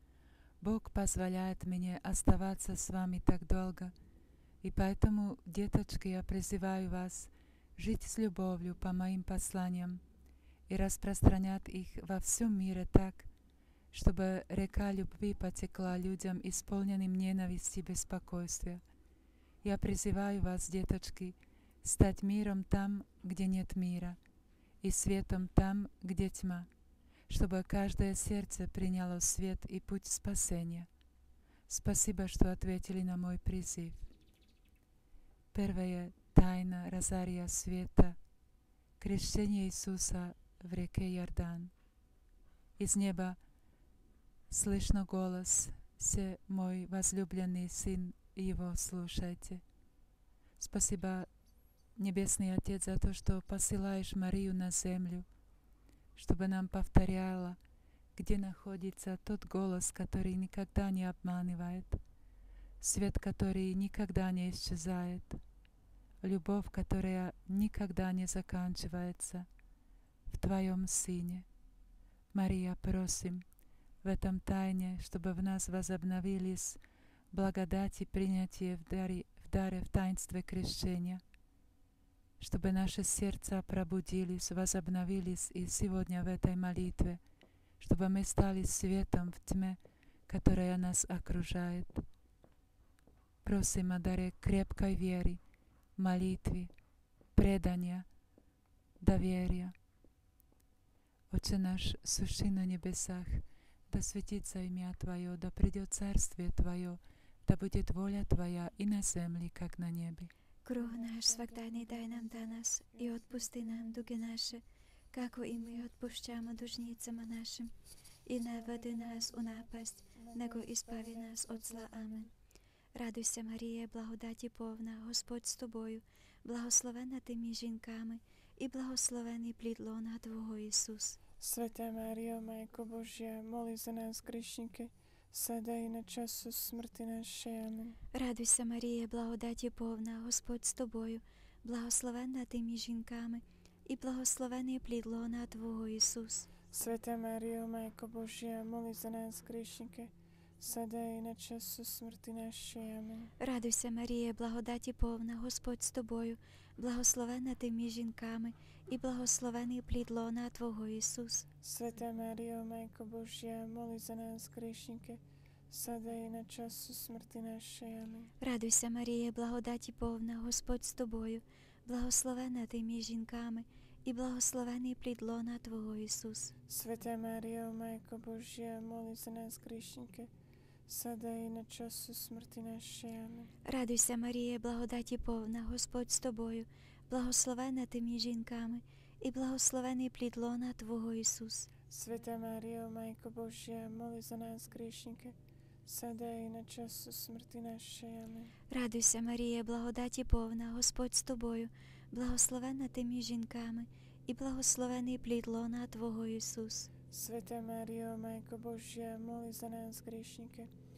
Бог позволяет мне оставаться с вами так долго, и поэтому, деточки, я призываю вас жить с любовью по моим посланиям и распространять их во всем мире так, чтобы река любви потекла людям, исполненным ненависти и беспокойствия. Я призываю вас, деточки, стать миром там, где нет мира, и светом там, где тьма, чтобы каждое сердце приняло свет и путь спасения. Спасибо, что ответили на мой призыв. Первая тайна Розария Света – крещение Иисуса в реке Иордан. Из неба слышно голос «Се мой возлюбленный сын, его слушайте». Спасибо, Небесный Отец, за то, что посылаешь Марию на землю, чтобы нам повторяла, где находится тот голос, который никогда не обманывает, свет, который никогда не исчезает, любовь, которая никогда не заканчивается в Твоем Сыне. Мария, просим в этом тайне, чтобы в нас возобновились благодать и принятие в даре, в даре в таинстве крещения, чтобы наши сердца пробудились, возобновились и сегодня в этой молитве, чтобы мы стали светом в тьме, которая нас окружает. Просим о даре крепкой веры, молитвы, предания, доверия. Отче наш, сущий на небесах, да светится имя Твое, да придет Царствие Твое, да будет воля Твоя и на земле, как на небе. Кровь наш, свагдай, дай нам до нас, и отпусти нам дуги наши, как и мы отпущаем дужницам нашим. И не веди нас у напасть, него избави нас от зла. Аминь. Радуйся, Мария, благодати повна, Господь с тобою, благословена ты між жінками, і благословений плід лона Твого Ісус. Свята Марія, Майко Божя, моли за нас грішники, Сада і на часу смерти нашої. Амінь. Радуйся, Марія, благодаті повна, Господь з тобою, благословенна ти між жінками, і благословений плід лона Твого Ісус. Свята Марія, Майко Божія, моли за нас, грішники, сада і на часу смерти нашої. Амінь. Радуйся, Марія, благодаті повна, Господь з тобою, Благословена ти між жінками і благословений плід лона Твого Ісус. Свята Марія, Майко Божя, моли за нас грішники, сада на часу смерти нашої. Амінь. Радуйся, Марія, благодаті повна, Господь з тобою, благословена ти між жінками і благословений плід лона Твого Ісус. Свята Марія, Майко Божя, моли за нас грішники, Sada i na času smrti naše. Amen. Радуйся, Марія, благодаті повна, Господь з тобою, благословена ти між жінками, і благословений плід лона Твого Ісус. Свята Марія, Майко Божа, моли за нас, грішники, sada i na času smrti naše. Amen. Радуйся, Марія, благодаті повна, Господь з тобою, благословена ти між жінками, і благословений плід лона Твого Ісус. Sveta Mario, майко Božja, моли за нас, grišnike,